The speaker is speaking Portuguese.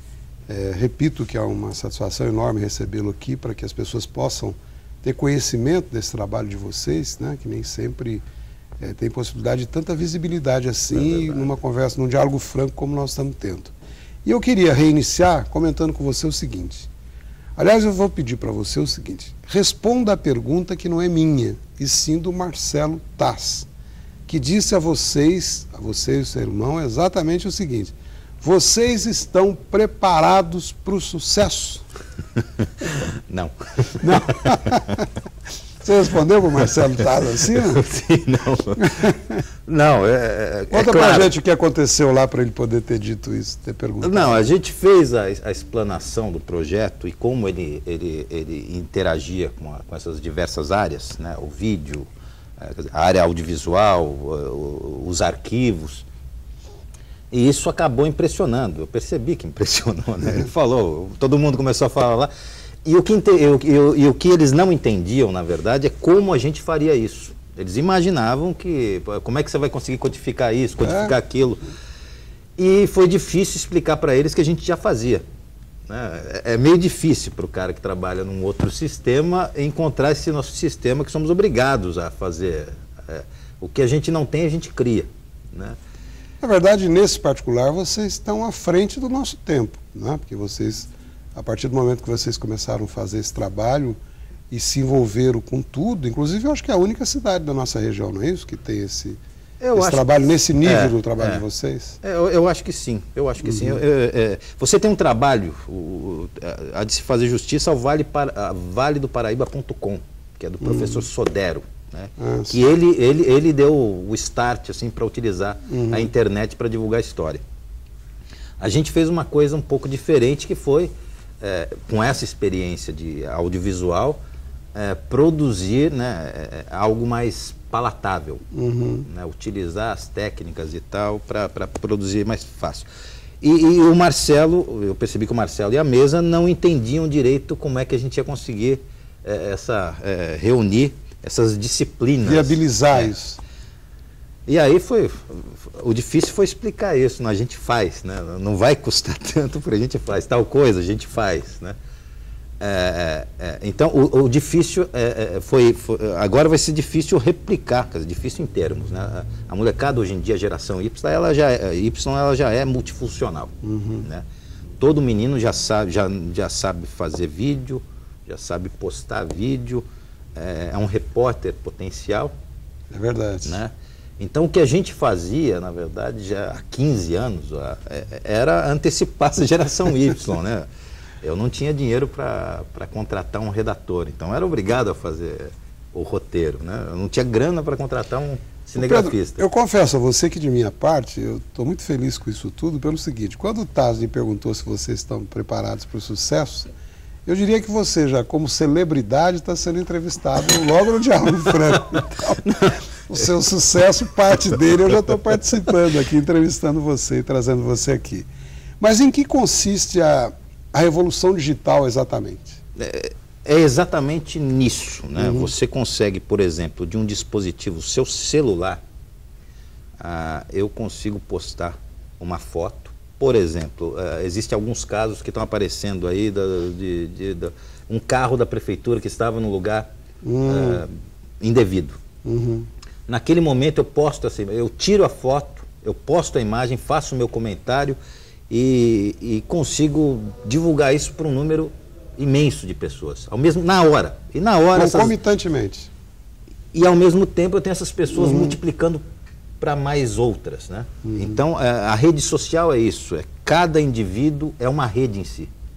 é, repito que é uma satisfação enorme recebê-lo aqui para que as pessoas possam ter conhecimento desse trabalho de vocês, né, que nem sempre é, tem possibilidade de tanta visibilidade assim, é numa conversa, num diálogo franco como nós estamos tendo. E eu queria reiniciar comentando com você o seguinte. Aliás, eu vou pedir para você o seguinte: responda a pergunta que não é minha, e sim do Marcelo Tass que disse a vocês, a você e o seu irmão, exatamente o seguinte: vocês estão preparados para o sucesso? Não. Não. Você respondeu para o Marcelo Taz assim? Sim, não. Não, é. é, é Conta é claro. para a gente o que aconteceu lá para ele poder ter dito isso, ter perguntado. Não, a gente fez a, a explanação do projeto e como ele, ele, ele interagia com, a, com essas diversas áreas, né? o vídeo, é, a área audiovisual, os arquivos. E isso acabou impressionando. Eu percebi que impressionou. Né? Ele falou, todo mundo começou a falar lá. E o, que, eu, eu, e o que eles não entendiam, na verdade, é como a gente faria isso. Eles imaginavam que, como é que você vai conseguir codificar isso, codificar é. aquilo. E foi difícil explicar para eles que a gente já fazia. Né? É, é meio difícil para o cara que trabalha num outro sistema encontrar esse nosso sistema que somos obrigados a fazer. É, o que a gente não tem, a gente cria. Né? Na verdade, nesse particular, vocês estão à frente do nosso tempo, né? porque vocês, a partir do momento que vocês começaram a fazer esse trabalho e se envolveram com tudo, inclusive eu acho que é a única cidade da nossa região, não é isso? Que tem esse, eu esse trabalho que, nesse nível é, do trabalho é, de vocês? É, eu, eu, acho que sim, eu acho que uhum. sim. Eu, é, você tem um trabalho, o, a, de se fazer justiça ao vale, para, vale do Paraíba.com, que é do uhum. professor Sodero. Né? Ah, que ele, ele, ele deu o start assim, para utilizar uhum. a internet para divulgar a história. A gente fez uma coisa um pouco diferente que foi, é, com essa experiência de audiovisual, é, produzir né, é, algo mais palatável, uhum. né, utilizar as técnicas e tal para produzir mais fácil. E, e, o Marcelo, eu percebi que o Marcelo e a mesa não entendiam direito como é que a gente ia conseguir é, essa é, reunir essas disciplinas. Viabilizar é. isso. E aí foi, o difícil foi explicar isso, né? a gente faz, né? não vai custar tanto para a gente faz, tal coisa a gente faz, né? É, é, é, então, o, o difícil é, é, foi, foi, Agora vai ser difícil replicar, dizer, difícil em termos. Né? A, a molecada hoje em dia, a geração Y, ela já é, y, ela já é multifuncional. Uhum. Né? Todo menino já sabe, já, já sabe fazer vídeo, já sabe postar vídeo, é, é um repórter potencial. É verdade. Né? Então, o que a gente fazia, na verdade, já há 15 anos, era antecipar essa geração Y. Né? Eu não tinha dinheiro para contratar um redator, então era obrigado a fazer o roteiro, né? Eu não tinha grana para contratar um cinegrafista. Pedro, eu confesso a você que de minha parte, eu estou muito feliz com isso tudo pelo seguinte, quando o Taz me perguntou se vocês estão preparados para o sucesso, eu diria que você já, como celebridade, está sendo entrevistado logo no Diálogo Franco. Então, o seu sucesso, parte dele, eu já estou participando aqui, entrevistando você e trazendo você aqui. Mas em que consiste a, a revolução digital exatamente? É, é exatamente nisso. Né? Uhum. Você consegue, por exemplo, de um dispositivo, seu celular, ah, eu consigo postar uma foto. Por exemplo, ah, existem alguns casos que estão aparecendo aí da, de, de, um carro da prefeitura que estava no lugar uhum. ah, indevido. Uhum. Naquele momento eu posto assim, eu tiro a foto, eu posto a imagem, faço o meu comentário e, e consigo divulgar isso para um número imenso de pessoas, ao mesmo na hora. E na hora concomitantemente. Essas, e ao mesmo tempo eu tenho essas pessoas uhum. multiplicando para mais outras, né? Uhum. Então a, a, rede social é isso, é cada indivíduo é uma rede em si.